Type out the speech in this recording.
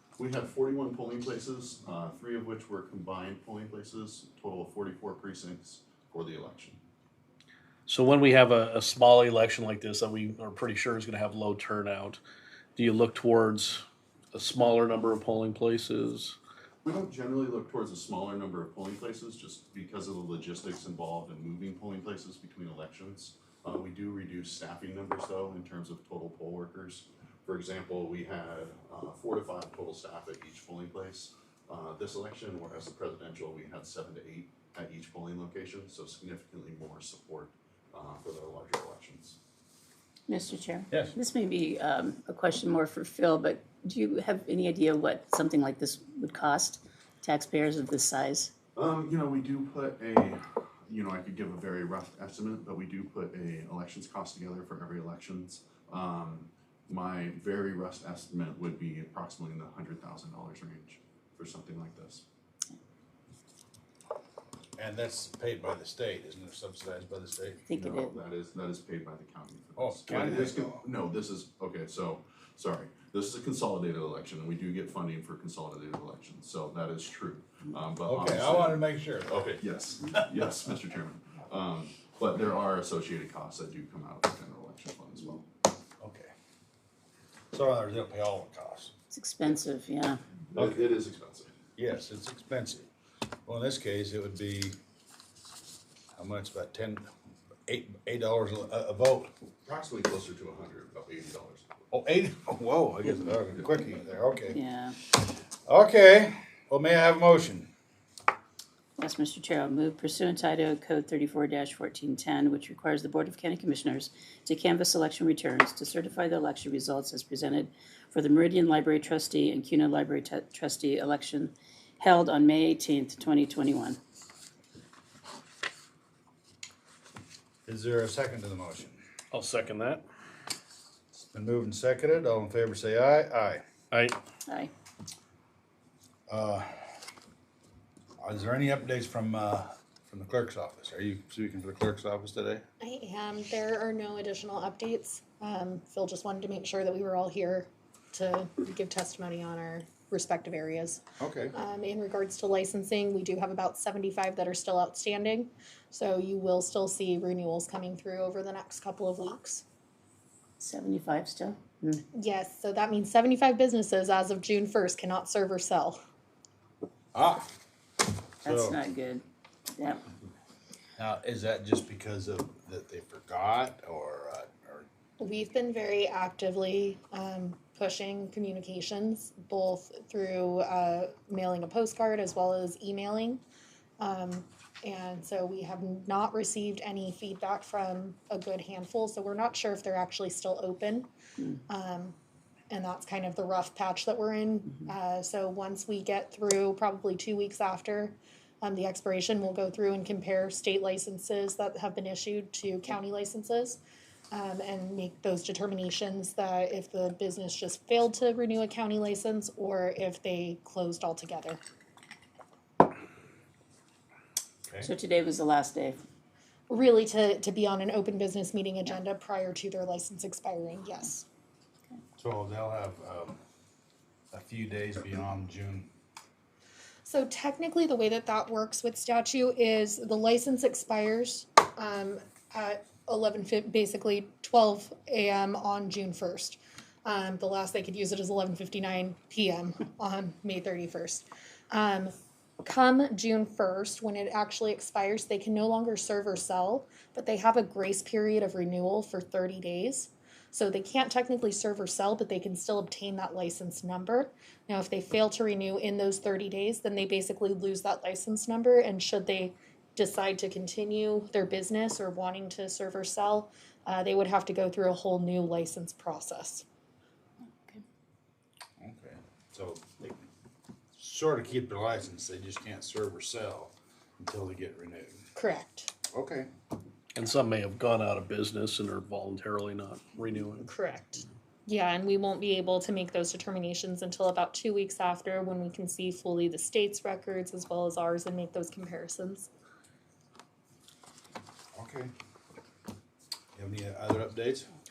We have forty-one polling places, uh, three of which were combined polling places, total of forty-four precincts for the election. So when we have a, a small election like this that we are pretty sure is gonna have low turnout, do you look towards a smaller number of polling places? We don't generally look towards a smaller number of polling places just because of the logistics involved in moving polling places between elections. Uh, we do reduce staffing numbers though in terms of total poll workers. For example, we had, uh, four to five total staff at each polling place. Uh, this election, whereas the presidential, we had seven to eight at each polling location, so significantly more support, uh, for the larger elections. Mr. Chair? Yes. This may be um, a question more for Phil, but do you have any idea what something like this would cost taxpayers of this size? Um, you know, we do put a, you know, I could give a very rough estimate, but we do put a elections cost together for every elections. Um, my very rough estimate would be approximately in the hundred thousand dollars range for something like this. And that's paid by the state, isn't it subsidized by the state? I think it No, is. that is, that is paid by the county for Oh, this. But it county. is con- No, this is, okay, so, sorry, this is a consolidated election, and we do get funding for consolidated elections, so that is true. Um, Okay, but Oh, I obviously- wanted to make sure. Okay, yes, yes, Mr. Chairman. Um, but there are associated costs that do come out of the general election fund as well. Okay. So others, they'll pay all the costs. It's expensive, yeah. It- It is expensive. Yes, it's expensive. Well, in this case, it would be, how much, about ten, eight, eight dollars a, a vote? Approximately closer to a hundred, about eighty dollars. Oh, eight, oh, whoa, I guess, uh, quickie there, okay. Yeah. Okay, well, may I have a motion? Yes, Mr. Chair, I'll move pursuant to Idaho Code thirty-four fourteen ten, which requires the Board of County Commissioners to canvass election returns to certify the election results as presented for the Meridian Library Trustee and Cuna Library Tu- Trustee election held on May eighteenth, twenty twenty-one. Is there a second to the motion? I'll second that. It's been moved and seconded, all in favor say aye, I, Aye. aye. Is there any updates from, uh, from the clerk's office? Are you speaking for the clerk's office today? I am. There are no additional updates. Um, Phil just wanted to make sure that we were all here to give testimony on our respective areas. Okay. Um, in regards to licensing, we do have about seventy-five that are still outstanding. So you will still see renewals coming through over the next couple of weeks. Seventy-five still? Yes, so that means seventy-five businesses as of June first cannot serve or sell. Ah, That's So- not good. Yeah. now, is that just because of, that they forgot, or, uh, or We've been very actively um, pushing communications, both through uh, mailing a postcard as well as emailing. Um, and so we have not received any feedback from a good handful, so we're not sure if they're actually still open. Um, and that's kind of the rough patch that we're in. Uh, so once we get through, probably two weeks after um, the expiration, we'll go through and compare state licenses that have been issued to county licenses um, and make those determinations that if the business just failed to renew a county license or if they closed altogether. So today was the last day. Really, to, to be on an open business meeting agenda prior to their license expiring, yes. So they'll have, um, a few days beyond June. So technically, the way that that works with statute is the license expires um, at eleven, fif- basically twelve a.m. on June first. Um, the last they could use it is eleven fifty-nine p.m. on May thirty-first. Um, come June first, when it actually expires, they can no longer serve or sell, but they have a grace period of renewal for thirty days. So they can't technically serve or sell, but they can still obtain that license number. Now, if they fail to renew in those 30 days, then they basically lose that license number. And should they decide to continue their business or wanting to serve or sell, uh, they would have to go through a whole new license process. Okay. So they sort of keep their license, they just can't serve or sell until they get renewed. Correct. Okay. and some may have gone out of business and are voluntarily not renewing. Correct. Yeah, and we won't be able to make those determinations until about two weeks after when we can see fully the state's records as well as ours and make those comparisons. Okay. You have any other updates?